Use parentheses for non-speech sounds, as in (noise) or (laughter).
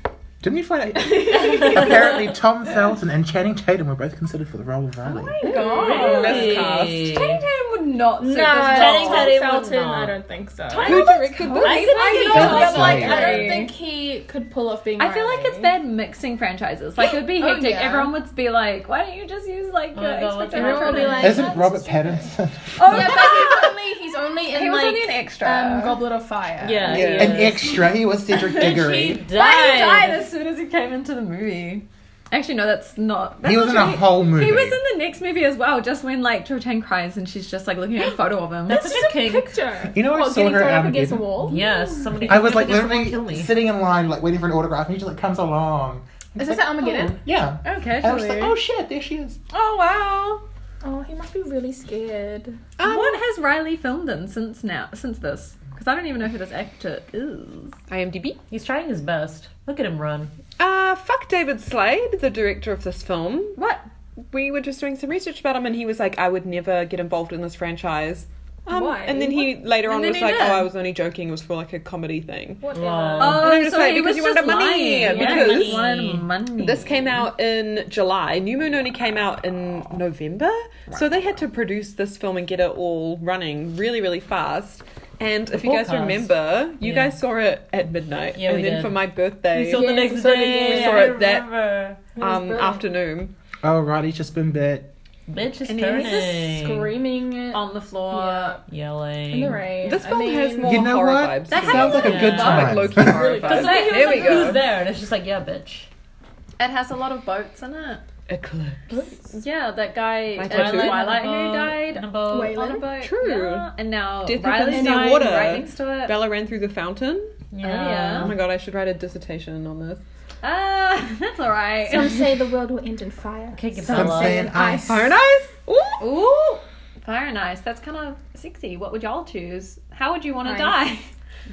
Didn't you find Apparently, Tom Felton and Channing Tatum were both considered for the role of Riley. Oh, God. Really? Miscast. Channing Tatum would not. No, suit this Channing role. Tatum Tatum would Felton, not. I don't think so. Who directed this? I I know, No, Don't but say like, I that. don't think he could pull off being. I feel like it's Riley. bad mixing franchises. Like it would be Oh, hectic. yeah. Everyone would be like, "Why don't you just use like Oh your my God, Expecto everyone Patronum?" would be like- Isn't that's Robert Pattinson "Oh Yeah, but he's only he's only in he was like only an extra." um, Goblet of Fire. Yeah. Yeah. an extra? He was Cedric She Diggory. died. Why he died as soon as he came into the movie. Actually, no, that's not. That's He was in a literally- whole movie. He was in the next movie as well, just when like Chiltan cries and she's just like looking at a photo of him. That's such a It's king. picture. You know, I what, saw getting her thrown at up against a Armageddon. wall. Yes, somebody. I was like somebody just wanna literally kill me. sitting in line, like waiting for an autograph, and he just like comes along. oh, Is this at Armageddon? Yeah. okay, And I was like, oh shit, there she is. oh wow. Oh. he must be really scared. Um, what has Riley filmed in since now? Since this? Because I don't even know who this actor is. IMDb. He's trying his best. Look at him run. Uh, fuck David Slade, the director of this film. What? we were just doing some research about him and he was like i would never get involved in this franchise um, Why? and then he later And on then was he like did. oh i was only joking it was for like a comedy thing Whatever. Wow. Oh, And I'm just so like, he because was you just wanted money, lying. Yeah, because- he wanted money. this came out in july new moon only came out in november so they had to produce this film and get it all running really really fast and if you guys Forecast. remember you Yeah. guys saw it at midnight Yeah, and we then did. for my birthday We saw the Yes, next so did day. you. Saw I it that- remember. um, afternoon Oh, Riley's just been bit. Bitch is And he was turning. just Screaming it on the floor. Yeah. Yelling. in the rain. this I film has mean- more You know horror what? vibes That to Sounds like a Yeah. good Like time. low-key (laughs) horror Really vibes. good. Like, There we like, go. Who's there? And it's just like, yeah, bitch. It has a lot of boats in it. Eclipse. Yeah, that guy My in tattoo? Twilight who Annabelle- died Annabelle- Wait. on a boat. True. Yeah, And now Death Riley's happens in the dying water. right next to it. Bella ran through the fountain. yeah. uh, Uh-huh. Oh my god, I should write a dissertation on this. Ah, (laughs) that's alright. Some say the world will end in fire. Kick it, Some Bella. say Some in say in ice. Fire and ice. Ooh. Ooh, fire and ice. That's kind of sexy. What would y'all choose? How would you want to Ice. die?